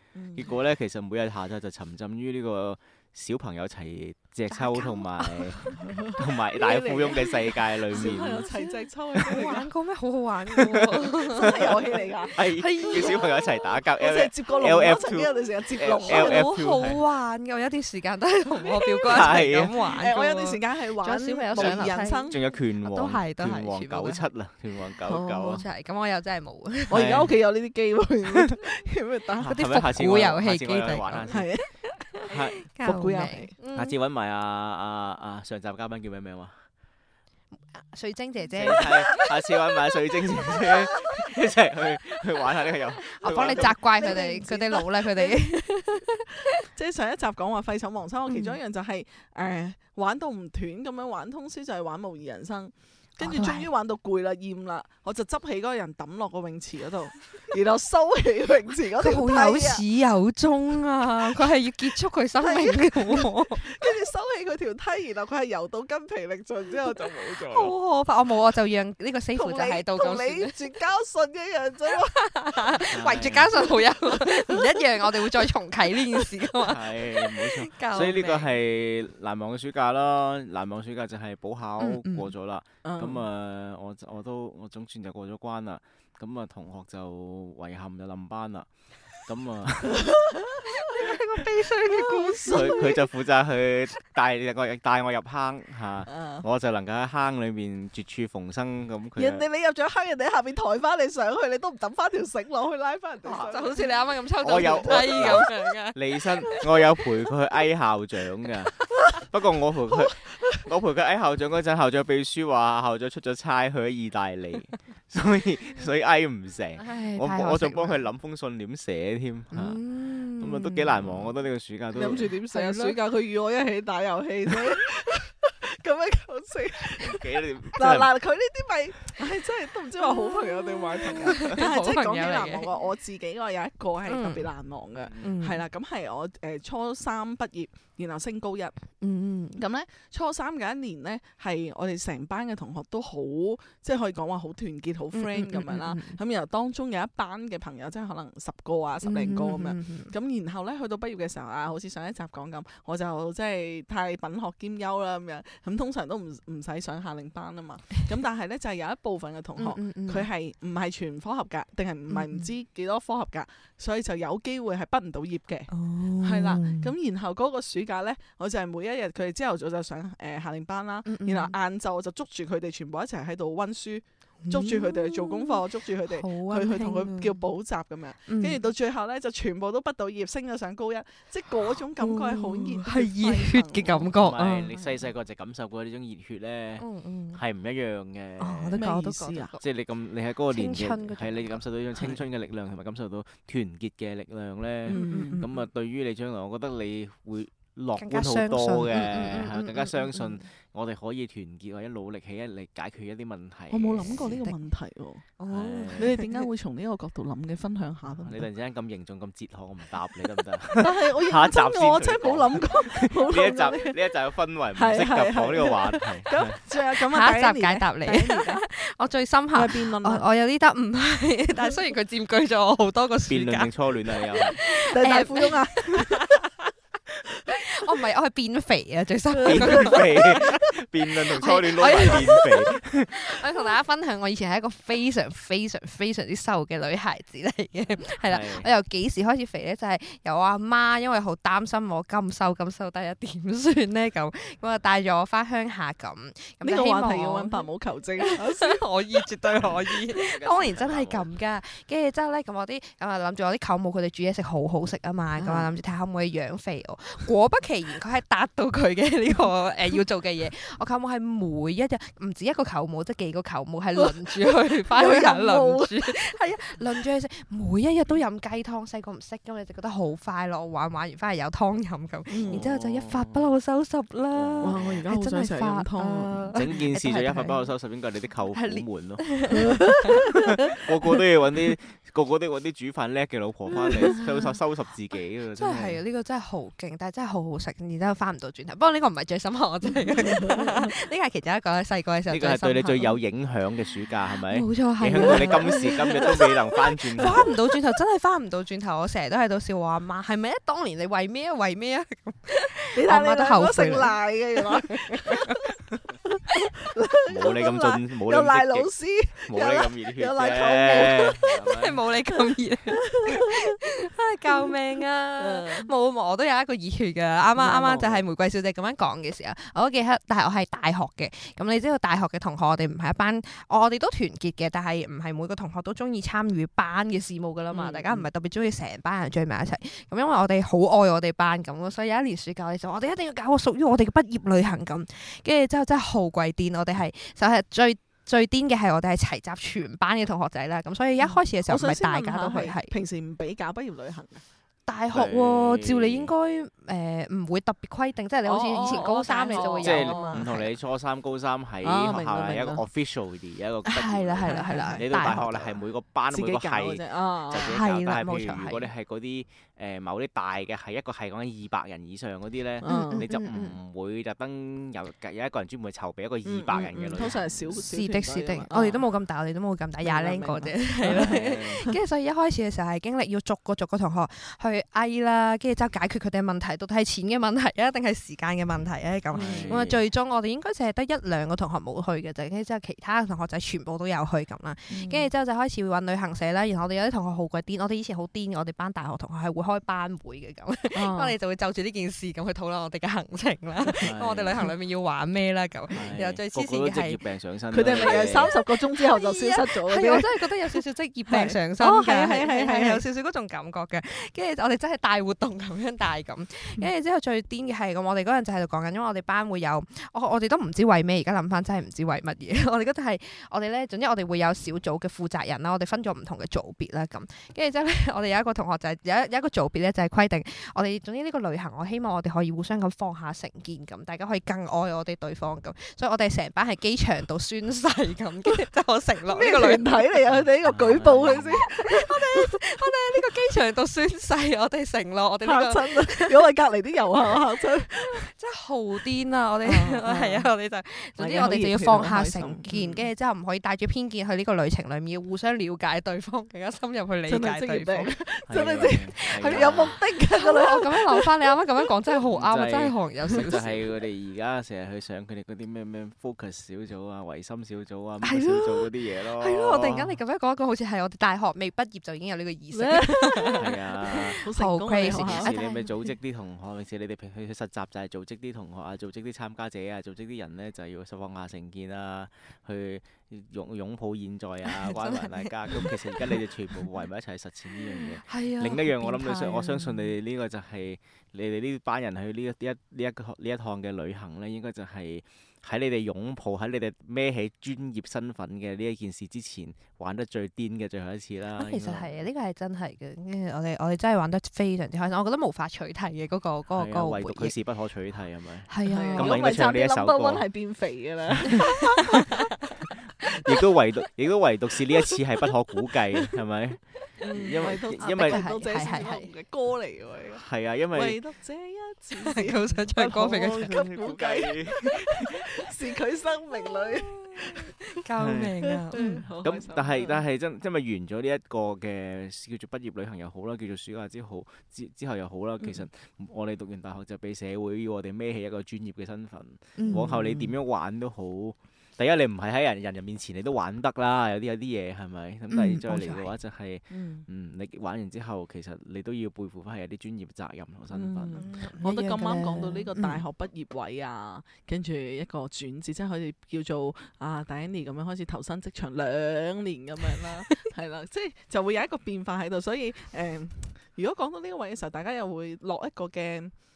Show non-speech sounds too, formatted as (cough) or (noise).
嗯結果咧，其實每日下晝就沉浸於呢個小朋友齊隻抽同埋 (laughs) 同埋大富翁嘅世界裏小朋面友。齊隻抽係好咩嚟玩過咩？好好玩嘅 (laughs) 喎，㗎真係遊戲嚟㗎。哎係叫小朋友一齊打交。我成日接過龍咯， LF2 曾經我哋成日接龍啊誒咯。 LF 好好玩嘅。我有一段時間都係同我表哥一係齊啊咁玩嘅誒，喎。我有段時間係玩仲有小朋友上模擬人生，仲有拳都王，係都係拳王全部都九係七啦，拳王九九好啊。真係，咁我又真係冇。我而家屋企有呢啲機 (laughs) 會， (laughs) 要唔要打？啊嗰啲係咪下次復古我遊戲下次我機哋制玩下先係啊，下復古遊戲救命下次揾埋啊啊啊上集嘉賓叫咩名話？嗯水晶姐 (laughs) 姐，係下次揾埋水晶姐姐 (laughs) 一齊去去玩下呢個遊戲。我去幫玩你到責怪佢你哋唔哋，佢知哋老啦，佢哋即係上一集講話廢寢嗯呃忘餐，我其中一樣就係誒玩到唔斷咁樣玩通宵，就係玩模擬人生。跟住哦我都係終於玩到攰啦，厭啦，我就執起嗰個人抌落個泳池嗰 (laughs) 度，然後收起泳池嗰條佢梯好有啊始有終 (laughs) 啊！佢係要結束佢生命嘅喎，跟住收起佢條梯，然後佢係游到筋疲力盡之 (laughs) 後就冇咗啦。 (laughs) 好可怕！我冇，啊我就讓呢個 safe 同就喺你度同咁你算。絕交信一樣啫喎，圍住加信好友 (laughs) 唔一樣，我哋會再重啟呢件事噶嘛。 (laughs) 係冇 (laughs) 錯。所以呢個係難忘嘅暑假啦，難忘暑假就係補考嗯 (laughs) 嗯過咗啦。咁啊，啊，我就我都我總算就過咗關啦。咁啊，同學就遺憾就冧班啦。咁啊， (laughs) 係個悲傷嘅故 (laughs) 事。佢佢就負責去帶我帶我入坑嚇，哦我就能夠喺坑裏面絕處逢生咁。佢啊啊人就哋你入咗坑，人哋喺下面抬翻你上去，你都唔抌翻條繩落去拉翻人哋上去就好似你啱啱咁抽到我有條梯咁樣啊！離身，我有陪佢去哀校 (laughs) 長㗎。不過我陪佢，我陪佢哀校長嗰陣，校長秘書話校長出咗差去咗意大利， (laughs) 所以所以哀唔成。唉，我太可惜啦我仲幫佢，諗封信點寫添嚇，咁嗯啊都幾難忘。我覺得呢個暑假都你諗住點寫？係咯暑假佢與我一起打遊戲啫， (laughs) 咁樣講死。 (laughs) 幾年嗱嗱，佢呢啲咪，唉，真係都唔知話好嗯朋友定壞 (laughs) 朋友。但係真係講起難忘嘅，我自己我有一個係特別難忘嘅，嗯係啦，咁係我誒初三畢業，然後升高一。嗯嗯咁咧，初三嗰一年咧，係我哋成班嘅同學都好，即係可以講話好團結、好 friend 咁樣啦。嗯嗯咁然後當中有一班嘅朋友，即係可能十個啊、十零個咁嗯樣。咁然後咧，去到畢業嘅時候啊，好似上一集講咁，我就即係太品學兼優啦咁樣。咁通常都唔唔使上夏令班 (laughs) 啊嘛。咁但係咧，就係、有一部分嘅同學。嗯哦佢係唔係全科合格，定係唔係嗯嗯唔知幾多科合格，所以就有機會係畢唔到業嘅。係嗯係啦，嗯咁然後嗰個暑假咧，我就係每一日佢哋朝頭早就上誒、呃夏令班啦，嗯然後晏晝我就捉住佢哋全部一齊喺度温書，捉住佢哋去做功課，捉住佢哋。佢去去同啊佢叫補習咁樣，跟跟住到最後咧就全部都畢到業，升咗上高一，即係嗰種感覺係好熱血哦係熱血嘅感覺唔啊係！你細細個就感受過呢種熱血咧，嗯嗯，係唔一樣哦我都嘅。覺我咩都意思覺啊得即係你咁，你喺嗰個年青春嗰種紀，係你感受到呢種青春嘅力量，同埋感受到團結嘅力量咧。嗯嗯咁啊，對於你將來，我覺得你會樂更加相觀好信多嘅，嗯嗯嗯係啊更加嗯相嗯信嗯我哋可以團結或者努力起一嚟解決一啲問題。我冇諗過呢個問題喎，哦係你哋點 (laughs) 解會從呢個角度諗嘅？分享下得唔你突得？然之間咁凝重、咁哲學，我唔答你得唔得？ (laughs) 但係我下認一集真先嘅，我真係冇諗 (laughs) 過，冇諗過呢呢一集呢一集嘅氛圍唔係適係合講呢個話題。咁最後咁啊，下一集解解答你，我最深刻係。 (laughs) 辯我論啊，我有啲得唔係， (laughs) 但係雖然佢佔據咗我好多個暑辯論假定，初戀啊？你又 (laughs) 大係 (laughs) 大富翁啊！我哦唔係我係變肥啊！最深刻， (laughs) 辯肥，辯論同初戀攞埋辯肥。我要同大家分享，我以前係一個非常非常非常之瘦嘅女孩子嚟嘅，係啦。我係由幾時開始肥咧？就係、由我阿媽，因為好擔心我咁瘦咁瘦低一點算咧咁，咁啊帶咗我翻鄉下咁。 (laughs) 咁就呢個希話望題要 (laughs) 揾白母求證。可以，絕對可以。當年真係咁噶，跟住之後咧，咁我啲咁啊諗住我啲舅母佢哋煮嘢食好好食啊嗯嘛，咁啊諗住睇下可唔可以養肥我。果不其然，佢係達到佢嘅 (laughs) 呢個誒要做嘅嘢。我舅母係每一日唔止一個舅母，即係幾個舅母係輪住去翻去 (laughs) 有任務輪住，係啊，輪住去食，每一日都飲雞湯。細個唔識㗎嘛，你就覺得好快樂，玩玩完翻嚟有湯飲咁，然之後就一發不可收拾哇！啦。我而家好係真想食係飲發湯啊！啊！整件事就一發不可收拾，應該係你啲舅父們咯。個個都要揾啲，個個都要揾啲煮飯叻嘅老婆翻嚟收拾收拾自己㗎，真真係啊！係。呢個真係好勁，但係真係好好食，然之後翻唔到轉頭。不過呢個唔係最深刻，我 (laughs) 真係呢個係其中一個細個嘅時候最呢個深刻。係對你最有影響嘅暑假係咪？冇錯影響到你係啊。今時今日都未能翻轉頭。翻唔到轉頭，真係翻唔到轉頭。我成日都喺度笑我阿媽，係咪啊？當年你為咩啊？為咩 (laughs) 啊？你我阿媽睇你都兩後個悔姓啦賴嘅原來，冇你咁進，冇有你賴老咁積師，極，冇你咁熱血有賴啫。真係係咪冇你 (laughs) 咁熱，唉救命啊！冇冇，我都有一個熱血㗎。啱啱啱啱啊啱就係玫瑰小姐咁樣講嘅時候，我都記得。但係我係大學嘅，咁你知道大學嘅同學，我哋唔係一班，我我哋都團結嘅，但係唔係每個同學都中意參與班嘅事務㗎啦嘛。嗯大家唔係特別中意成班人聚埋一齊。咁因為我哋好愛我哋班咁，所以有一年暑假嘅時候，我哋一定要搞個屬於我哋嘅畢業旅行咁。跟住之後真係好鬼癲，我哋係就係最。最癲嘅係我哋係齊集全班嘅同學仔啦，咁所以一開始嘅時候我唔係想先大問家下都去，係係平時唔俾搞畢業旅行嘅，大學喎，係照你應該誒唔會特別規定，即係你好似以前高三你就會即係有啊嘛唔。同你初三、高三喺啊學明校啦係明一個啦 official 嘅一個畢業係啦係啦係啦，你到大學啦，就係每個班自每己個搞係嘅就自己啫啊搞，就但哦係啦係冇譬錯如如果你係嗰啲誒某啲大嘅係一個係講緊二百人以上嗰啲咧，嗯你就嗯嗯唔會特登有有一個人專門去籌備一個嗯二百人嘅嗯嗯旅通行。常係少少是的，團是隊啊的哦嘛，我哋都啊冇咁大，我哋都冇咁大，明白廿零個啫明。係啦係跟住所以一開始嘅時候係經歷要逐個逐個同學去嗌啦，跟住之後解決佢哋嘅問題，到底係錢嘅問題啊，定係時間嘅問題咧咁。咁啊，嗯係最終我哋應該淨係得一兩個同學冇去嘅啫，跟住之後其他同學仔全部都有去咁啦。跟住之後就開始會揾旅行社啦，然後我哋有啲同學好鬼癲，我哋以前好癲嘅，我哋班大學同學係會開班會嘅咁，咁哦 (laughs) 我哋就會就住呢件事咁去討論我哋嘅行程啦， (laughs) 我哋旅行裏面要玩咩啦咁。係然後最黐個個線嘅都係職業病上身啦。啊佢哋咪係三十個鐘之後就消失咗嗰係，啊我啲，真係覺得有少少職業病上身係哦㗎係啊係啊係啊係啊有少少嗰種感覺嘅。跟住我哋真係大活動咁樣大咁，嗯跟住之後最癲嘅係咁，我哋嗰陣就喺度講緊，因為我哋班會有，我我哋都唔知為咩，而家諗翻真係唔知為乜嘢。 (laughs) 我哋嗰陣係我哋咧，總之我哋會有小組嘅負責人啦，我哋分咗唔同嘅組別啦咁。跟住之後咧， (laughs) 我哋有一個同學就係有一有一個組別咧，就係規定我哋總之呢個旅行，我希望我哋可以互相咁放下成見咁，大家可以更愛我哋對方咁。所以我哋成班喺機場度宣誓咁，跟住就承諾呢咩個旅團體嚟啊？佢哋呢個舉報佢先啊呢個機場度宣誓，我哋承諾，我哋呢、嚇個親啊！如果係隔離啲遊客嚇親，真係好癲啊！我哋 (laughs) 啊啊係啊，我哋就總之係啊我哋就要放下好熱成血見，嗯跟住之後唔可以帶住偏見去呢個旅程裡面，要互相了解對方，更加深入去理真係解職業對方。 (laughs) 病，係啊真係係啊佢有目的㗎 (laughs) 個女我咁樣諗翻，你啱啱咁樣講真係好啱啊！真係真係行有就少少。係佢哋而家成日去上佢哋嗰啲咩咩 focus 小組啊、維心小組啊、係咩小組嗰啲嘢咯。係咯，我突然間你咁樣講一個，好似係我哋大學未畢業就已經有呢個意識。係啊。好成功啊你學好平校 crazy 時你咪組織啲同學，平時你哋平去去實習就係組織啲同學啊，組織啲參加者啊，組織啲人咧就係要放下成見啊，去擁擁抱現在 (laughs) 啊，關懷大家。咁其實而家你哋全部圍埋一齊去實踐呢樣 (laughs) 嘢。係啊，另一樣我好諗你變態相啊我相信你哋呢個就係你哋呢班人去呢一呢一呢一個呢一趟嘅旅行咧，應該就係喺你哋擁抱喺你哋孭起專業身份嘅呢一件事之前，玩得最癲嘅最後一次啦啊。其實應該係啊，呢個係真係嘅。跟住我哋我哋真係玩得非常之開心，我覺得無法取替嘅嗰個嗰個嗰係啊，個唯回獨佢憶。是不可取替係咪？係啊，咁如咪果應唔該係唱差呢一啲首 number 歌 one 係變肥㗎啦。亦都唯獨， (laughs) 亦都唯獨是呢一次係不可估計嘅，係咪？嗯因 (laughs) 為因為為到這一次係係係嘅歌嚟㗎喎，呢係啊，因個為唯獨這一次佢好想唱歌俾佢 (laughs) 不可估計是佢生命裏。聽，救命啊！嗯好開咁心，但係啊但係真因為完咗呢一個嘅叫做畢業旅行又好啦，叫做暑假之好之之後又好嗯啦，其實我哋讀完大學就俾社會要我哋孭起一個專業嘅身份，嗯往後你點樣玩都好。第一，你唔係喺人人人面前你都玩得啦，有啲有啲嘢係咪？咁第嗯二再嚟冇錯嘅話就係、嗯。嗯，你玩完之後其實你都要背負翻係有啲專業責任同身份。嗯我覺得咁啱講到呢個嗯大學畢業位啊，跟住一個轉折，即係佢哋叫做啊第一年咁樣開始投身職場兩年咁樣啦，係啦，即係就會有一個變化喺度，所以誒、如果講到呢個位嘅時候，大家又會落一個嘅